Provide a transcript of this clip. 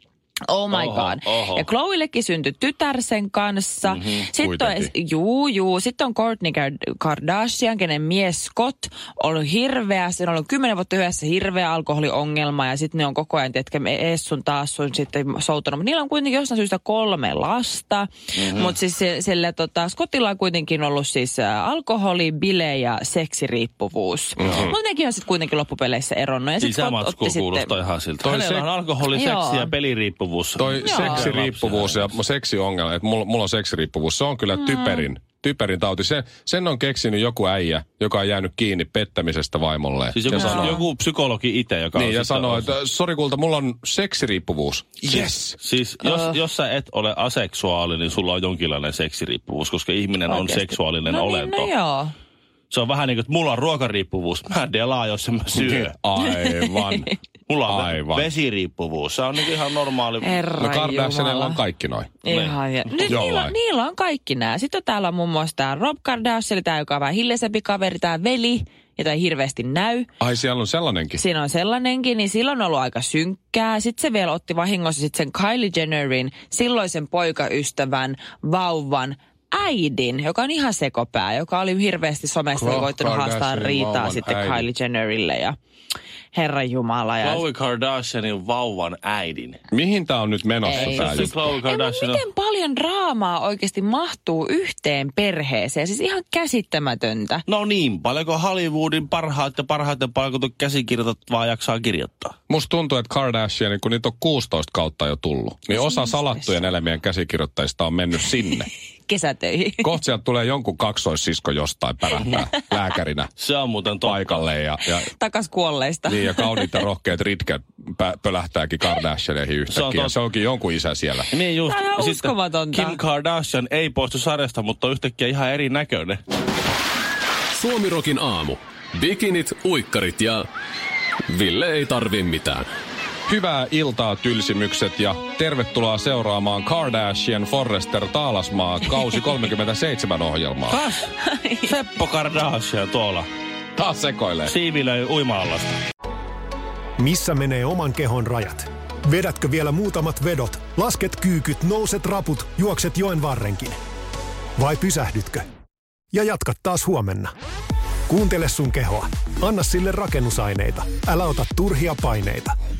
Oh my Oho, god. oho. Mhm, Ja Chloillekin syntyi tytär sen kanssa. Mm-hmm, Sitten on, kuitenkin. juu, juu. Sitten on Kourtney Kar- Kardashian, kenen mies Scott on ollut hirveä. Se on ollut kymmenen vuotta yhdessä hirveä alkoholiongelma ja sitten ne on koko ajan, että ees sun taas sun sitten soutanut. Mutta niillä on kuitenkin jostain syystä kolme lasta. Mhm. Mm-hmm. Mutta siis se- sillä tota, Scottilla on kuitenkin ollut siis ä, alkoholi, bile ja seksiriippuvuus. Mm-hmm. Mhm. Mutta nekin on sitten kuitenkin loppupeleissä eronnut. Ja sit Scott Isämatsku otti Siis kuulostaa sitten- ihan siltä. Toi Hänellä se- on alkoholi, seksi Joo. ja peliriippuvuus. Toi Joo. seksiriippuvuus ja seksiongelma, että mulla, mulla on seksiriippuvuus, se on kyllä Mm. typerin, typerin tauti. Sen, sen on keksinyt joku äijä, joka on jäänyt kiinni pettämisestä vaimolleen. Siis joku, ja sanoo, joku psykologi itse, joka niin, on ja sitten- sanoo, että sori kulta, mulla on seksiriippuvuus. Yes. Siis jos, uh. jos sä et ole aseksuaalinen, niin sulla on jonkinlainen seksiriippuvuus, koska ihminen Oikeesti. on seksuaalinen no olento. Niin, no joo. Se on vähän niin kuin, että mulla on ruokariippuvuus. Mä en delaa, jos en mä syö. Aivan. Mulla on Niin, Aivan. vesiriippuvuus. Se on niin ihan normaali. Herra No Kardashianilla on Jumala. kaikki noin. Ihan, ja, Niin. nyt Jollain. niillä, niillä, on kaikki nämä. Sitten on täällä on muun muassa tämä Rob Kardashian, eli tämä joka on vähän hiljaisempi kaveri, tämä veli, jota ei hirveästi näy. Ai siellä on sellainenkin. Siinä on sellainenkin, niin sillä on ollut aika synkkää. Sitten se vielä otti vahingossa sitten sen Kylie Jennerin silloisen poikaystävän vauvan äidin, joka on ihan sekopää, joka oli hirveästi somessa Khloe koittanut haastaa Kardashianin riitaa vauvan sitten äidin. Kylie Jennerille ja Herra Jumala. Ja Khloe Kardashianin vauvan äidin. Mihin tää on nyt menossa Ei. tää Se juttu? Khloe Siis- Ei, mutta Kardashian on miten paljon draamaa oikeasti mahtuu yhteen perheeseen? Siis ihan käsittämätöntä. No niin, paljonko Hollywoodin parhaat ja parhaiten palkatut käsikirjoitat vaan jaksaa kirjoittaa? Musta tuntuu, että Kardashian, kun niitä on 16 kautta jo tullut, niin osa salattujen elämien käsikirjoittajista on mennyt sinne. Kesätöihin. Kohta sieltä tulee jonkun kaksoissisko jostain pärähtää lääkärinä Se on muuten totta. paikalle ja, ja, Takas kuolleista. niin, ja kauniit ja rohkeat ritkät pä, pölähtääkin Kardashianeihin yhtäkkiä. totta. Se onkin jonkun isä siellä. Niin just. Tää on ihan Ja sitten uskomatonta. Kim Kardashian ei poistu sarjasta, mutta on yhtäkkiä ihan erinäköinen. Suomirokin aamu. Bikinit, uikkarit ja Ville ei tarvi mitään. Hyvää iltaa tylsimykset ja tervetuloa seuraamaan Kardashian Forrester Taalasmaa kausi 37 ohjelmaa. Kas, Seppo Kardashian tuolla. Taas sekoilee. Siivilöi uima-allasta. Missä menee oman kehon rajat? Vedätkö vielä muutamat vedot? Lasket kyykyt, nouset raput, juokset joen varrenkin. Vai pysähdytkö? Ja jatka taas huomenna. Kuuntele sun kehoa. Anna sille rakennusaineita. Älä ota turhia paineita.